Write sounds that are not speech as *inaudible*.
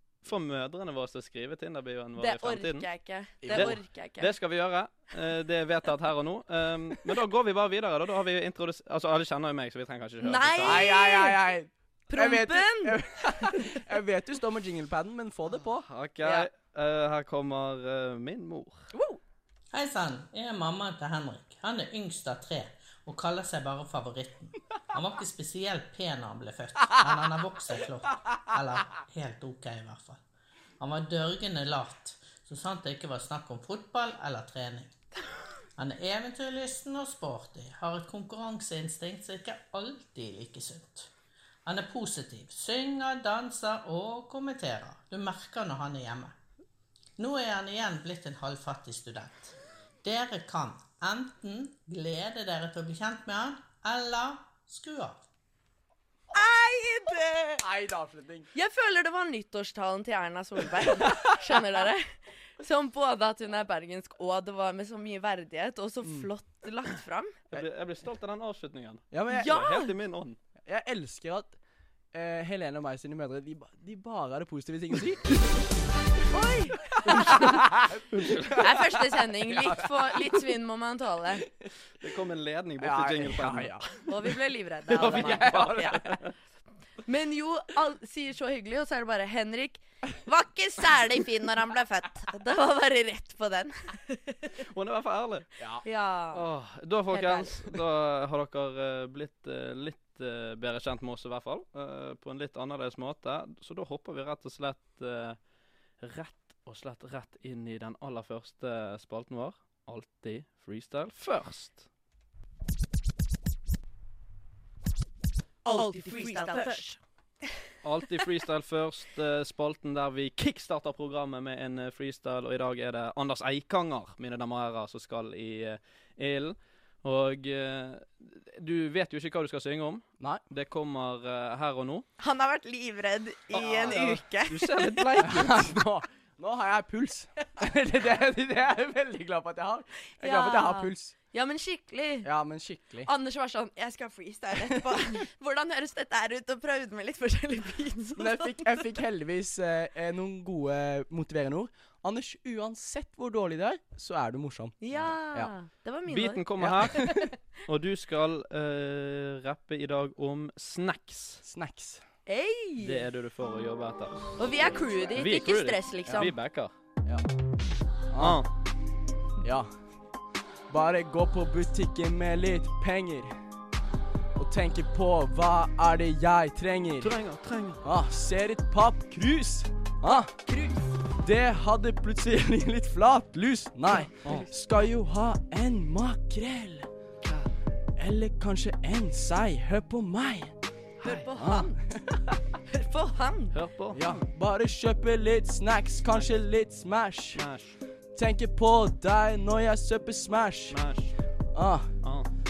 Få mødrene våre til å skrive Tinder-bioen vår Det i orker fremtiden. jeg ikke. Det Det- orker jeg ikke. Det skal vi gjøre. Eh, Det er vedtatt her og nå. Um, Men da går vi bare videre. Da, da har vi introdus... Altså, alle kjenner jo meg, så vi trenger kanskje ikke høre Nei! det. Nei, nei, nei, nei. Jeg vet- Prompen! Jeg, *laughs* jeg vet du står med jinglepaden, men få det på. Ok, Ja. eh, her kommer eh, min mor. Hei sann, jeg er mammaen til Henrik. Han er yngst av tre og kaller seg bare Favoritten. Han var ikke spesielt pen da han ble født, men han har vokst seg flott. Eller helt ok, i hvert fall. Han var dørgende lat, så sant det ikke var snakk om fotball eller trening. Han er eventyrlysten og sporty, har et konkurranseinstinkt som ikke alltid er like sunt. Han er positiv, synger, danser og kommenterer. Du merker når han er hjemme. Nå er han igjen blitt en halvfattig student. Dere kan enten glede dere til å bli kjent med han, eller skru av. Nei, det er avslutning. Jeg føler det var nyttårstalen til Erna Solberg. Skjønner dere? Som både at hun er bergensk, og det var med så mye verdighet, og så flott lagt fram. Jeg blir, jeg blir stolt av den avslutningen. Ja, men jeg, Det er Helt i min ånd. jeg elsker at eh, Helene og meg sine mødre de, ba- de bare har det positive ting å si. Oi! Det er første sending. Litt, for, litt svinn må man tåle. Det kom en ledning bort Ja, til ja, jinglepaden. *laughs* ja. Og vi ble livredde. alle mann. Ja. Men jo, all, sier så hyggelig, og så er det bare Henrik var ikke særlig fin når han ble født. Det var bare rett på den. Hun er i hvert fall ærlig. Ja. Åh, da, folkens, da har dere eh, blitt eh, litt eh, bedre kjent med oss, i hvert fall. eh, på en litt annerledes måte. Så da hopper vi rett og slett eh, rett og slett rett inn i den aller første spalten vår. Alltid freestyle først. Alltid freestyle først. Alltid freestyle først. eh, Spalten der vi kickstarter programmet med en eh, freestyle. Og i dag er det Anders Eikanger, mine damer og herrer, som skal i eh, ilden. Og eh, du vet jo ikke hva du skal synge om. Nei. Det kommer eh, her og nå. Han har vært livredd i en ja. uke. Du ser litt bleik *laughs* ut. nå, nå har jeg puls. *laughs* *laughs* det, det, det er jeg veldig glad for at jeg har. Jeg er glad for at jeg har Ja. puls. Ja, men skikkelig. Ja, men skikkelig. Anders var sånn Jeg skal freestyle etterpå. Hvordan høres dette her ut? Og prøvde med litt forskjellige beats. og Men jeg fikk, jeg fikk heldigvis eh, eh, noen gode motiverende ord. Anders, uansett hvor dårlig det er, så er du morsom. Ja. Ja. Det var mine Beaten ord. kommer her. *laughs* Og du skal eh, rappe i dag om snacks. Snacks. Hey. Det er det du får å jobbe etter. Og vi er crewet ditt. Vi er Ikke crewet ditt. stress, Vi liksom. backer. Ja. Ah. Ja. Bare gå på butikken med litt penger. Og tenke på hva er det jeg trenger. Trenger, trenger. Ah, ser et pappkrus. Ah, det hadde plutselig *laughs* litt flat lus. Nei, skal jo ha en makrell. Eller kanskje en sei. Hør på meg. Hør på han. Hør på han. Hør på. Ja, bare kjøpe litt snacks, kanskje litt Smash. Smash, Tenker på deg når jeg søper Smash. smash. Ah, Ah.